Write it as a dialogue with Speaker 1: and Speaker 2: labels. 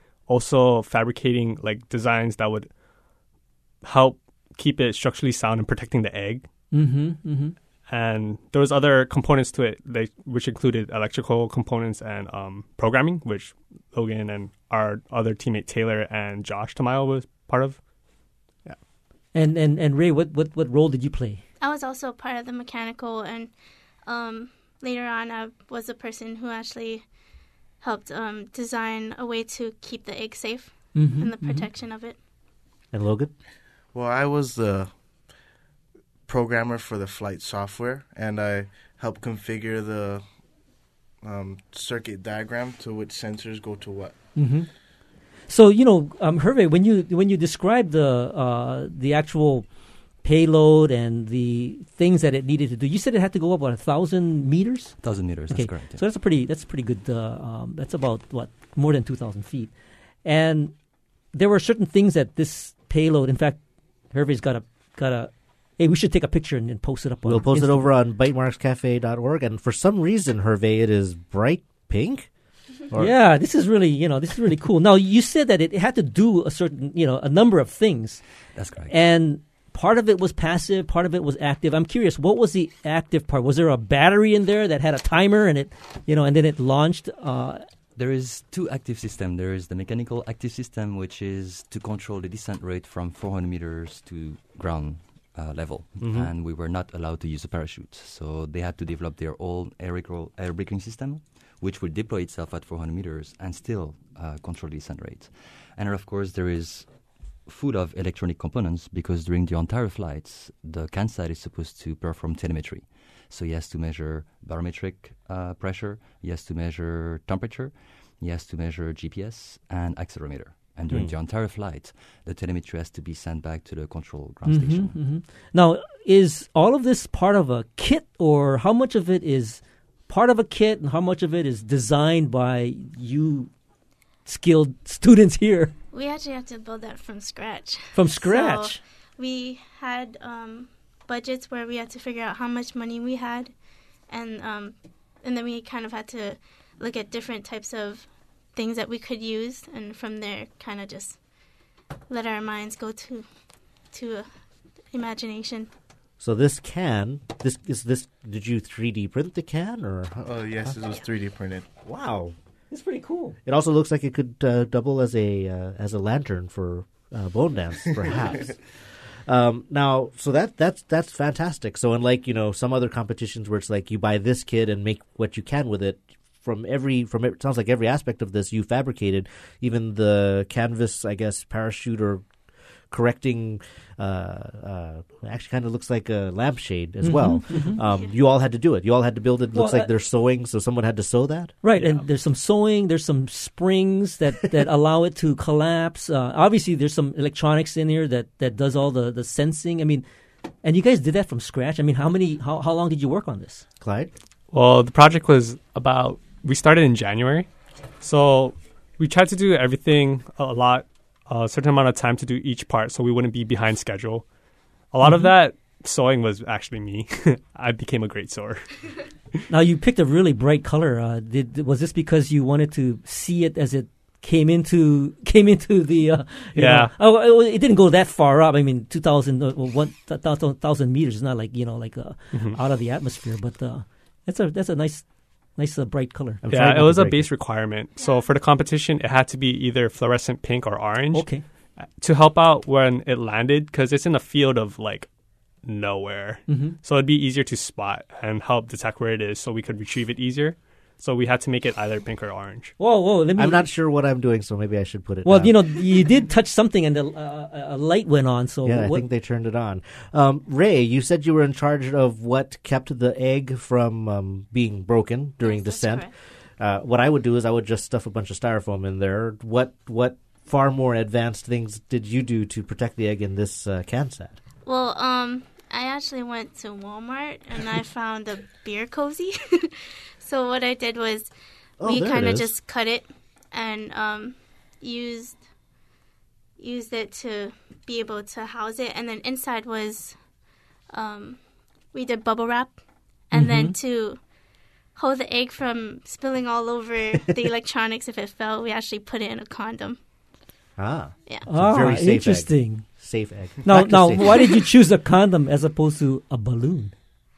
Speaker 1: Also, fabricating like designs that would help keep it structurally sound and protecting the egg.
Speaker 2: Mm-hmm. Mm-hmm.
Speaker 1: And there was other components to it, like, which included electrical components and um, programming, which Logan and our other teammate Taylor and Josh Tamayo was part of. Yeah.
Speaker 2: And and and Ray, what what what role did you play?
Speaker 3: I was also part of the mechanical, and um, later on, I was the person who actually helped um, design a way to keep the egg safe
Speaker 2: Mhm,
Speaker 3: and the
Speaker 2: mhm.
Speaker 3: protection of it.
Speaker 4: And Logan?
Speaker 5: Well, I was the programmer for the flight software, and I help configure the um, circuit diagram to which sensors go to what.
Speaker 2: Mm-hmm. So you know, um, Hervé, when you when you describe the uh, the actual payload and the things that it needed to do, you said it had to go up what a thousand meters.
Speaker 6: Thousand meters.
Speaker 2: Okay,
Speaker 6: That's correct.
Speaker 2: so that's a pretty that's a pretty good. Uh, um, that's about what more than two thousand feet, and there were certain things that this payload. In fact, Hervé's got a got a. Hey, we should take a picture and, and post it up.
Speaker 4: We'll post it over on bytemarkscafe.org. And for some reason, Hervé, it is bright pink. Or-
Speaker 2: yeah, this is really you know this is really cool. Now you said that it had to do a certain you know a number of things.
Speaker 6: That's correct.
Speaker 2: And part of it was passive, part of it was active. I'm curious, what was the active part? Was there a battery in there that had a timer and it you know and then it launched? Uh,
Speaker 6: There is two active system. There is the mechanical active system, which is to control the descent rate from 400 meters to ground uh, level,
Speaker 4: Mhm.
Speaker 6: and we were not allowed to use a parachute. So they had to develop their own air, braking system, which would deploy itself at 400 meters and still uh, control the descent rate. And of course, there is full of electronic components because during the entire flights, the CANSAT is supposed to perform telemetry. So he has to measure barometric uh, pressure, he has to measure temperature, he has to measure GPS and accelerometer. And during
Speaker 2: Hmm.
Speaker 6: the entire flight, the telemetry has to be sent back to the control ground
Speaker 2: mhm,
Speaker 6: station.
Speaker 2: mhm. Now, is all of this part of a kit, or how much of it is part of a kit, and how much of it is designed by you skilled students here
Speaker 3: We actually have to build that from scratch.
Speaker 2: from
Speaker 3: So
Speaker 2: scratch?
Speaker 3: we had um, budgets where we had to figure out how much money we had, and um, and then we kind of had to look at different types of things that we could use, and from there, kind of just let our minds go to to uh, imagination.
Speaker 4: So this can, this is this. Did you 3D print the can or?
Speaker 5: Oh yes, it was 3D printed.
Speaker 4: Wow,
Speaker 2: it's pretty cool.
Speaker 4: It also looks like it could uh, double as a uh, as a lantern for uh, bone dance, perhaps. um, now, so that that's that's fantastic. So, unlike you know some other competitions where it's like you buy this kit and make what you can with it, from every from it sounds like every aspect of this you fabricated, even the canvas, I guess, parachute or correcting. Uh, uh, actually, kind of looks like a lampshade as
Speaker 2: Mhm,
Speaker 4: well.
Speaker 2: mhm.
Speaker 4: Um, you all had to do it. You all had to build it. Looks
Speaker 2: Well,
Speaker 4: like they're sewing, so someone had to sew that.
Speaker 2: Right, and there's some sewing, there's some springs that, that allow it to collapse. Uh, obviously, there's some electronics in here that, that does all the, the sensing. I mean, and you guys did that from scratch. I mean, how many? How, how long did you work on this?
Speaker 4: Clyde?
Speaker 1: Well, the project was about, we started in January. So we tried to do everything a lot, a certain amount of time to do each part so we wouldn't be behind schedule. A lot of
Speaker 2: Mhm.
Speaker 1: that sewing was actually me. I became a great sewer.
Speaker 2: Now you picked a really bright color. Uh, did was this because you wanted to see it as it came into came into the? Uh,
Speaker 1: Yeah.
Speaker 2: know- oh, it didn't go that far up. I mean, two thousand uh, one thousand meters is not like you know like uh,
Speaker 1: Mhm.
Speaker 2: out of the atmosphere, but uh, that's a that's a nice nice uh, bright color.
Speaker 1: yeah, it was a base requirement. So for the competition, it had to be either fluorescent pink or orange.
Speaker 2: Okay.
Speaker 1: To help out when it landed, because it's in a field of like nowhere.
Speaker 2: Mhm.
Speaker 1: So it'd be easier to spot and help detect where it is so we could retrieve it easier. So we had to make it either pink or orange.
Speaker 2: Whoa, whoa! Let me.
Speaker 4: I'm not sure what I'm doing, so maybe I should put it.
Speaker 2: Well,
Speaker 4: down.
Speaker 2: you know, you did touch something, and the, uh, a light went on. So
Speaker 4: yeah, I think they turned it on. Um, Ray, you said you were in charge of what kept the egg from um, being broken during descent. Uh, what I would do is I would just stuff a bunch of styrofoam in there. What what far more advanced things did you do to protect the egg in this uh, CanSat?
Speaker 3: Well, um, I actually went to Walmart and I found a beer cozy. so what I did was
Speaker 4: Oh,
Speaker 3: we kind of just cut it and um, used used it to be able to house it, and then inside was um, we did bubble wrap, and then
Speaker 4: Mm-hmm.
Speaker 2: Mhm.
Speaker 3: to hold the egg from spilling all over the electronics if it fell, we actually put it in a condom.
Speaker 4: Ah,
Speaker 3: Yeah.
Speaker 4: It's
Speaker 2: Ah,
Speaker 4: very safe egg.
Speaker 2: interesting.
Speaker 4: Safe egg.
Speaker 2: Now,
Speaker 4: Back
Speaker 2: now, why did you choose a condom as opposed to a balloon?